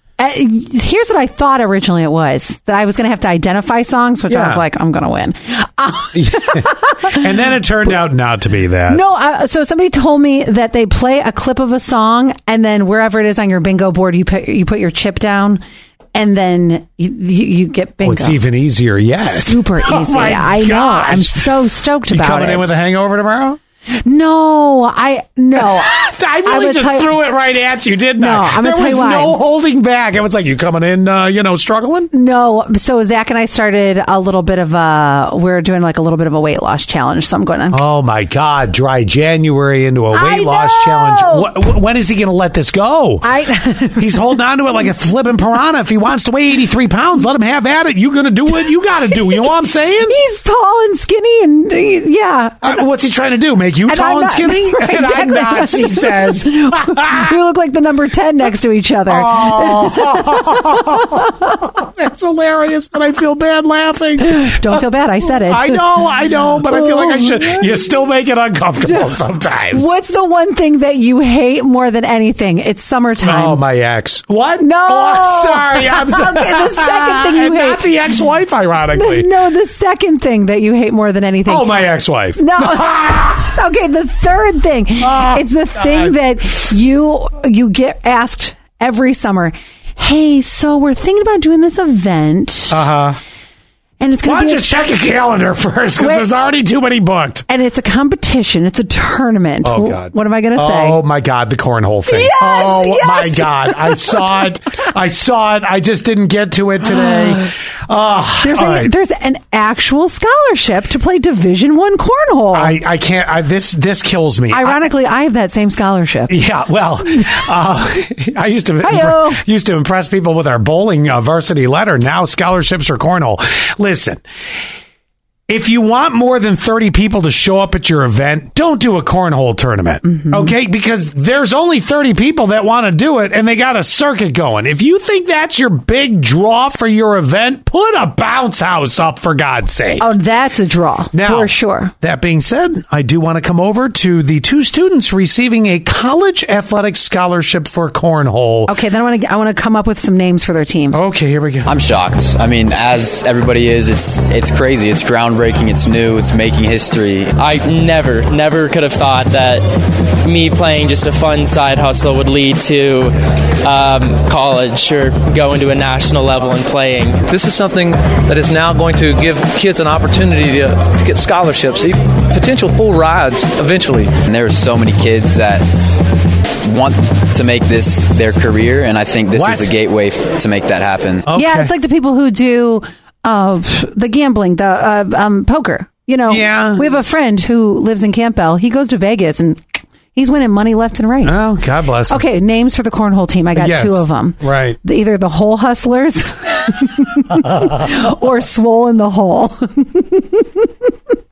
Uh, here's what I thought originally it was that I was going to have to identify songs, which I Yeah. was like, I'm going to win. And then it turned out not to be that. No, uh, so somebody told me that they play a clip of a song, and then wherever it is on your bingo board, you put you put your chip down, and then you, you, you get bingo. Oh, it's even easier yet. Super easy. Oh my I know. gosh. I'm so stoked You about coming it. in with a hangover tomorrow? no, I no. I really gonna just tell you- threw it right at you, didn't No, I? I'm gonna there tell was you why. no holding back. I was like, "You coming in? Uh, you know, struggling?" No, so Zach and I started a little bit of a. We're doing like a little bit of a weight loss challenge. So I'm going on. Oh my God! Dry January into a weight I loss know! challenge. Wh- wh- when is he going to let this go? I He's holding on to it like a flipping piranha. If he wants to weigh 83 pounds, let him have at it. You're going to do what you got to do. You know what I'm saying? he's tall and skinny, and he- yeah, Uh, what's he trying to do? Make you And tall and I'm not- skinny? Right, And I'm exactly. not, she says. Oh. we look like the number ten next to each other. That's hilarious, but I feel bad laughing. Don't feel bad. I said it. I know, I know, but I feel Oh, like I should. You still make it uncomfortable sometimes. What's the one thing that you hate more than anything? It's summertime. Oh, my ex. What? No. Oh, sorry. I'm sorry. Okay, the second thing you And Not hate. the ex wife, ironically. no, the second thing that you hate more than anything. Oh, my ex wife. No. okay, the third thing. Oh, it's the God. thing that you you get asked every summer. Hey, so we're thinking about doing this event, Uh huh. and it's Why going don't to be you a, check a calendar first? Because Wait. there's already too many booked. and it's a competition. It's a tournament. Oh Wh- God! What am I going to say? Oh my God! The cornhole thing. Yes, oh yes. my God! I saw it. I saw it. I just didn't get to it today. Ah, there's a, all right. there's an actual scholarship to play Division One cornhole. I, I can't. I, this this kills me. I- Ironically, I, have that same scholarship. yeah, well, uh, I used to Hi-yo. used to impress people with our bowling uh, varsity letter. Now scholarships for cornhole. Listen, if you want more than 30 people to show up at your event, don't do a cornhole tournament. Okay? Because there's only 30 people that want to do it and they got a circuit going. If you think that's your big draw for your event, put a bounce house up for God's sake. Oh, that's a draw Now, for sure. That being said, I do want to come over to the two students receiving a college athletic scholarship for cornhole. Okay, then I want to I want to come up with some names for their team. Okay, here we go. I'm shocked. I mean, as everybody is, it's it's crazy. It's groundbreaking. It's new. It's making history. I never, never could have thought that me playing just a fun side hustle would lead to um, college or going to a national level and playing. This is something that is now going to give kids an opportunity to, to get scholarships, e- potential full rides eventually. And there are so many kids that want to make this their career, and I think this What? is the gateway f- to make that happen. Yeah, it's like the people who do uh, the gambling, the uh, um, poker. You know, Yeah. We have a friend who lives in Campbell. He goes to Vegas and he's winning money left and right. Oh, God bless. 'em. Okay, names for the cornhole team. I got Yes. two of them. Right. Either the Hole Hustlers or Swole in the Hole.